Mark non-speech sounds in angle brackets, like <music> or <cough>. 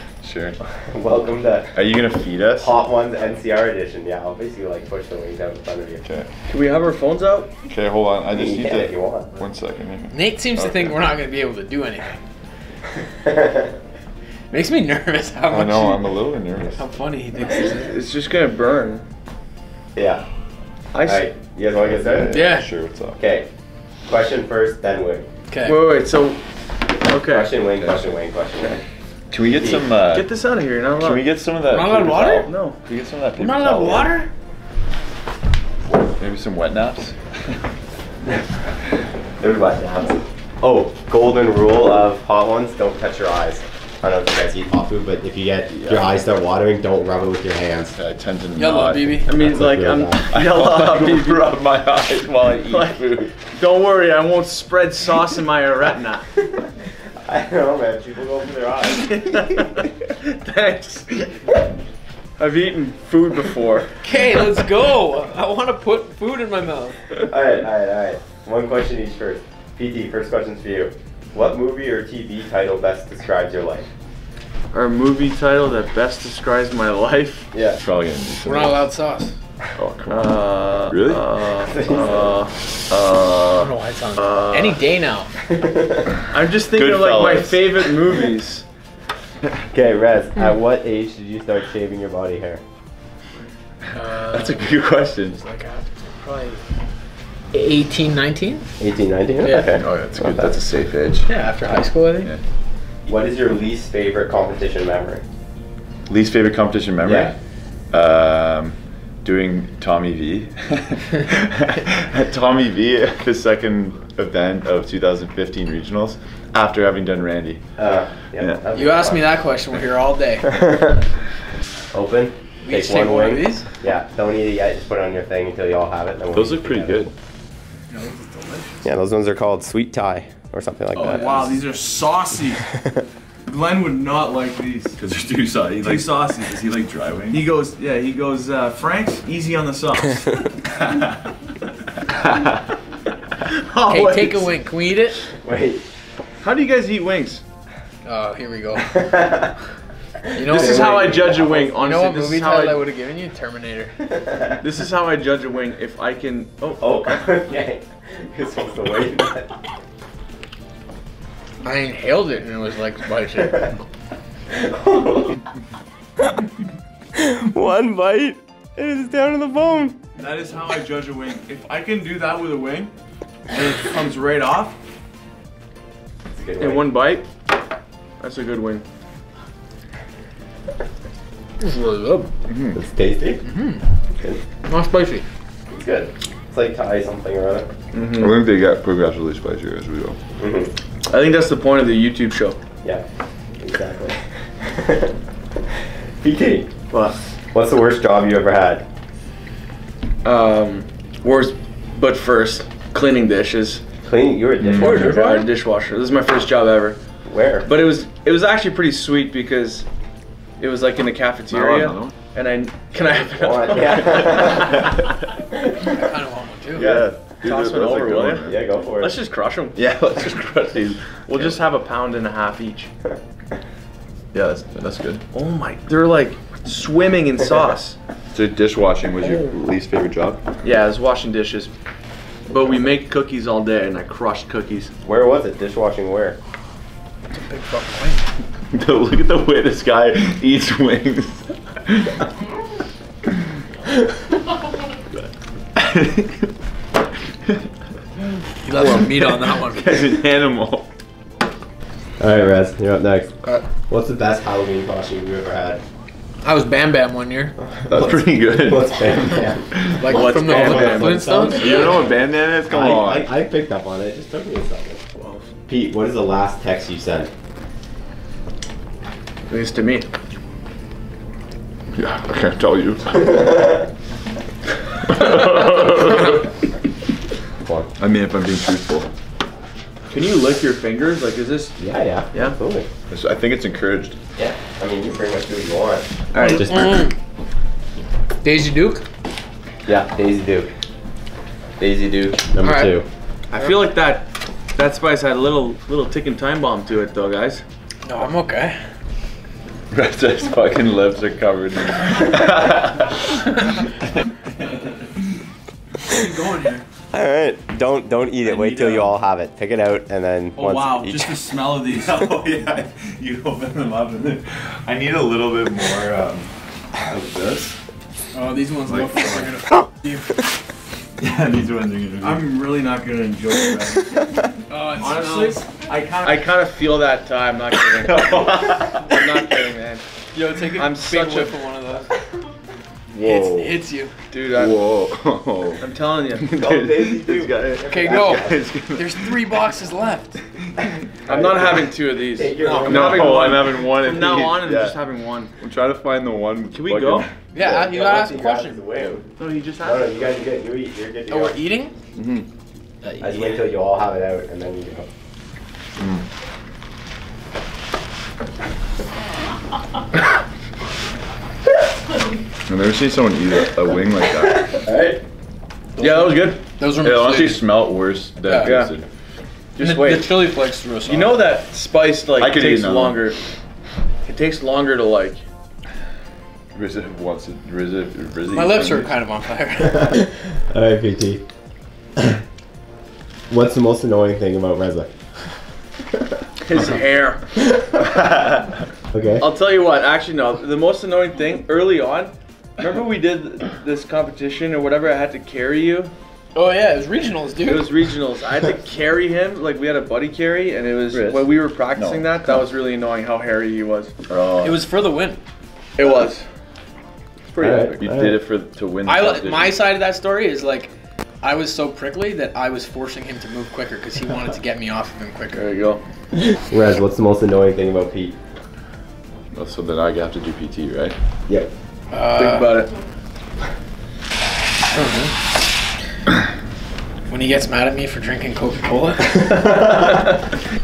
Sure. <laughs> Welcome to Are you gonna feed us? Hot Ones NCR edition. Yeah, I'll basically like push the wings out in front of you. Okay. Can we have our phones out? Okay, hold on. I just You need can to. if you want. One second here. Nate seems to think we're not going to be able to do anything. <laughs> Makes me nervous how much. I know. he- I'm a little nervous. How funny he thinks this is. It's just gonna burn. yeah. I Alright, you guys want to get started? Yeah. Sure. What's up? Okay. Question first, then wing. Okay. Wait, wait, wait. So, okay. Question wing, question wing, question wing. Can we get some? Uh, Get this out of here. You're not allowed. Can we get some of that? We're not allowed paper water? towel? No. Can we get some of that paper We're not allowed towel? water? Maybe some wet naps. Everybody. wet naps. Oh, golden rule of hot ones: don't touch your eyes. I don't know if you guys eat hot food, but if you get your eyes start watering, don't rub it with your hands. I tend to Yellow, not. baby. I mean, That's like, I'm. bad. <laughs> Yellow, I baby. <laughs> rub my eyes while I eat Like- food. Don't worry, I won't spread sauce in my retina. <laughs> <laughs> I don't know, man. People go for their eyes. <laughs> Thanks. I've eaten food before. Okay, let's go. I want to put food in my mouth. all right, all right, all right. One question each first. PT, first question's for you. What movie or TV title best describes your life? Our movie title that best describes my life. Yeah. Probably gonna do some. We're not allowed sauce. Oh come on. Uh, Really? Uh, <laughs> uh, I don't know why it's on. Uh, Any day now. <laughs> I'm just thinking of like my favorite movies. <laughs> Okay, Rez. At what age did you start shaving your body hair? Uh, That's a good question. like uh, probably 18, 19? 18, 19? Yeah. Okay. Oh, that's Not good. That's a safe age. Yeah, after high school, I think. Yeah. What is your least favorite competition memory? Least favorite competition memory? Yeah. Um, doing Tommy V. <laughs> Tommy V, the second event of 2015 regionals, after having done Randy. Uh, Yeah. You asked me that question. We're here all day. <laughs> Open. We each take one of these? Yeah. Don't eat it yet. Just put it on your thing until you all have it. then we'll Those look pretty together. good. Yeah, those ones are called sweet Thai or something like that. Oh that. wow, these are saucy. <laughs> Glenn would not like these. <laughs> Because they're too saucy. Too saucy. Is he like driving? He goes, yeah, he goes, uh, Frank's easy on the sauce. <laughs> <laughs> Hey, take a wink. Can we eat it? Wait. How do you guys eat wings? Oh, here we go. You know, This is how I judge a wing. You Honestly, know what this movie is how title I I, would have given you? Terminator. this is how I judge a wing. If I can, oh, Oh, okay. You're supposed to wait. I inhaled it and it was like spicy. <laughs> One bite. and It is down to the bone. that is how I judge a wing. If I can do that with a wing, and it comes right off It's a good in one bite, that's a good wing. It's really good. It's tasty. Mm-hmm. Good. Not spicy. It's good. It's like Thai something or other. I think they get progressively spicier as we go. Mm-hmm. I think that's the point of the YouTube show. Yeah. Exactly. <laughs> PT. What? What's the worst job you ever had? Um, worst, but first, cleaning dishes. Cleaning. You were a dishwasher. Or a dishwasher. This is my first job ever. Where? But it was it was actually pretty sweet because it was like in a cafeteria, another one? and I can I have One, I <laughs> yeah. <laughs> kind of want one too. Yeah. Dude, Toss that- one over, good will one, ya? man. yeah, go for it. Let's just crush them. Yeah, <laughs> let's just crush these. We'll just have a pound and a half each. <laughs> Yeah, that's, that's good. Oh my, they're like swimming in sauce. <laughs> So dishwashing was your least favorite job? Yeah, I was washing dishes, but we make cookies all day, and I crushed cookies. Where was it? Dishwashing where? It's a big fucking wing. Look at the way this guy eats wings. You left some meat on that one. <laughs> Guy's an animal. All right, Rez, you're up next. Uh, What's the best Halloween costume you've ever had? I was Bam Bam one year. <laughs> That's pretty good. What's Bam Bam? <laughs> Like What's from the Bam Flin- Bam? Flintstones. You don't know what bandana is? Come I, on. I, I picked up on it. It just took me a second. Pete, what is the last text you sent? At least to me. Yeah, I can't tell you. Come on. I mean, if I'm being truthful, Can you lick your fingers? Like, is this? Yeah, yeah. Yeah? Absolutely. It's- I think it's encouraged. Yeah. I mean, you pretty much do what you want. All right. Just Daisy Duke. Yeah, Daisy Duke. Daisy Duke, number All right. two. I feel like that that spice had a little little ticking time bomb to it, though, guys. No, I'm okay. His fucking lips are covered. in- <laughs> Keep going here. All right, don't don't eat it. Wait till you all have it. Pick it out and then Oh once wow, each. just the <laughs> smell of these. <laughs> oh yeah, you open them up and then I need a little bit more um, of this. Oh, these ones Like- look like they're gonna <laughs> fuck you. Yeah, these ones are gonna. I'm really not gonna enjoy that. Oh, it Honestly, smells- I kind of I kind of feel that. Uh, I'm not kidding. I'm not kidding, man. Yo, take a I'm big such a- whiff of one of those. Whoa. It hits you. Dude, I, Whoa. I'm telling you. <laughs> this guy. Okay, go. <laughs> this guy's gonna- There's three boxes left. I'm not having two of these. Take I'm own. No, having one. I'm having one. From now on, I'm Yeah. just having one. I'm trying to find the one. Can we go? fucking- Yeah, you gotta ask a question. Wait. No, you just No, has no, it. you guys are good. You eat. You're good to Oh, go. we're eating? Mm-hmm. I just wait till you all have it out and then you go. <laughs> I've never seen someone eat a, a wing like that. All right. Yeah, that was good. Those are It honestly misleading. smelled worse than Yeah. it Yeah. tasted. Just the, wait. The chili flakes threw us You off. know that spice like I could eat takes another one. longer. It takes longer to like. Rizza wants it. Rizza, Rizzy. My lips are kind of on fire. all right, PT. What's the most annoying thing about Reza? <laughs> His hair. <laughs> Okay. I'll tell you what. Actually, no. The most annoying thing early on. Remember we did this competition or whatever? I had to carry you. oh yeah, it was regionals, dude. It was regionals. I had to carry him. Like we had a buddy carry, and it was Chris. when we were practicing No, that. That was really annoying how hairy he was. Oh. It was for the win. It was. pretty Alright. epic. You Alright. did it for to win. the I competition. my side of that story is like, I was so prickly that I was forcing him to move quicker because he wanted to get me off of him quicker. There you go. Rez, what's the most annoying thing about Pete? Well, so then I have to do PT, right? Yep. Uh, Think about it. When he gets mad at me for drinking Coca Cola. <laughs>